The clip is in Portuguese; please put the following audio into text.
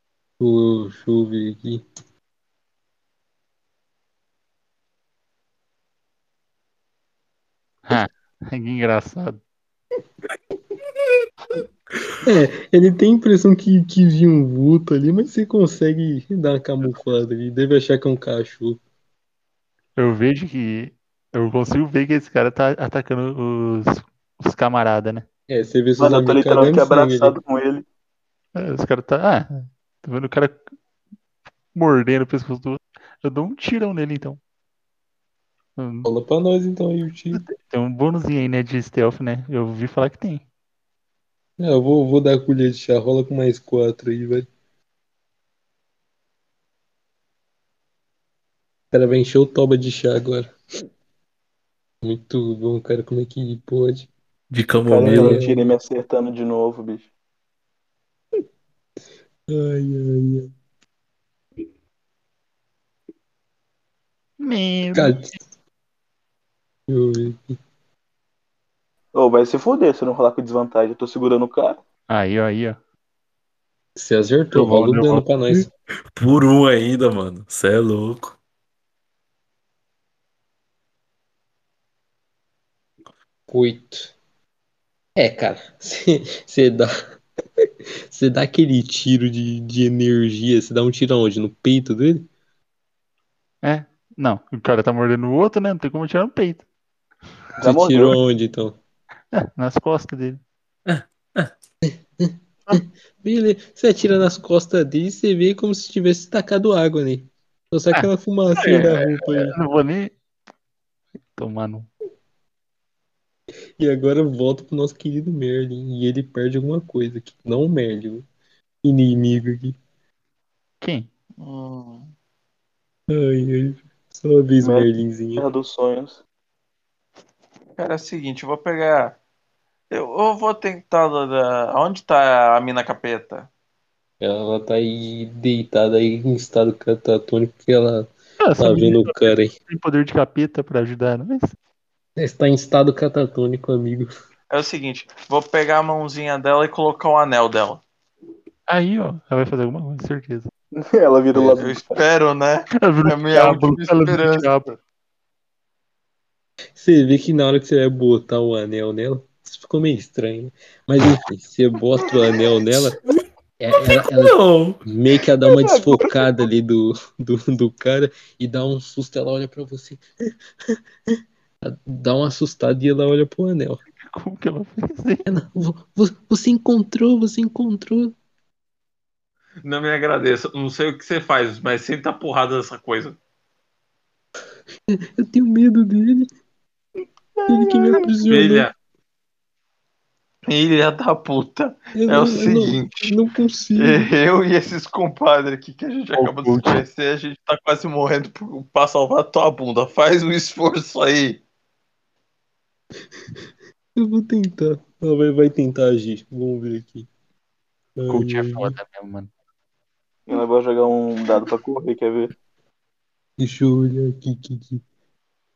Deixa eu- deixa eu ver aqui. Que engraçado. Ele tem a impressão que, que viu um vulto ali, mas você consegue dar uma camuflada ali. Deve achar que é um cachorro. Eu vejo que. Eu consigo ver que esse cara tá atacando os, os camaradas, né? É, você vê seus Mano, eu tô amigos literalmente cagando sangue ali. abraçado com ele. É, Os caras tá. Ah, tô vendo o cara mordendo o pescoço do outro. Eu dou um tirão nele então. Hum, Rola pra nós então aí o tiro. Tem um bônusinho aí, né, de stealth, né? Eu ouvi falar que tem. É, eu vou, vou dar a colher de chá, rola com mais quatro aí, vai. O cara vai encher o toba de chá agora. Muito bom, cara, como é que pode? De Caramba, camomila. Mila. eu tirei me acertando de novo, bicho. Ai, ai, ai. Meu. Cara, deixa eu ver. Ô, vai se foder se eu não rolar com desvantagem. Eu tô segurando o cara. Aí, ó, aí, ó. Você acertou, Eu vou, rola o eu dano vou. pra nós. Por um ainda, mano. Você é louco. Oito. É, cara, você dá. Você dá aquele tiro de, de energia, você dá um tiro aonde? No peito dele? Não, o cara tá mordendo o outro, né? Não tem como tirar no peito. Ah, Já Você tirou morreu. aonde então? É, nas costas dele. Beleza, você atira nas costas dele e você vê como se tivesse tacado água né? Só sai aquela fumacinha é, da roupa aí. Eu não vou nem. Tomar no. E agora volta pro nosso querido Merlin. E ele perde alguma coisa aqui. Não o Merlin, o inimigo aqui. Quem? Hum. Ai, ai. Só uma vez, Merlin. Merlinzinho. Terra dos sonhos. Cara, é o seguinte, eu vou pegar. Eu, eu vou tentar. da- da- Onde tá a mina capeta? Ela tá aí deitada aí em estado catatônico porque ela Ah, essa tá menina vendo o cara aí. tem poder de capeta pra ajudar, não é? isso? Ela Está tá em estado catatônico, amigo. É o seguinte, vou pegar a mãozinha dela e colocar o anel dela. Aí, ó, ela vai fazer alguma coisa, certeza. Ela vira o lado. É, Eu espero, né? Ela vira É um minha diabo, última ela vira um esperança. diabo. Você vê que na hora que você vai botar o anel nela, isso ficou meio estranho. né? Mas enfim, você bota o anel nela, é- ela, ela Não. meio que ela dá uma desfocada ali do, do, do cara e dá um susto. Ela olha pra você, Ela dá uma assustada e ela olha pro anel. É, Como que ela fez isso? Vo- vo- Você encontrou, você encontrou. Não me agradeça. Não sei o que você faz, mas senta a porrada dessa coisa. Eu tenho medo dele. Ele que me aprisionou. Filha. Filha da puta. Eu É o não- eu não- seguinte. É. eu não consigo. Eu e esses compadres aqui que a gente Ô, acaba de se puta. conhecer, a gente tá quase morrendo por- pra salvar a tua bunda. Faz um esforço aí. Eu vou tentar. Ela vai, vai tentar agir. Vamos ver aqui. Ai, Coach é ai, foda mesmo, mano. Ela vai jogar um dado pra correr, quer ver? Deixa eu olhar aqui, aqui, aqui.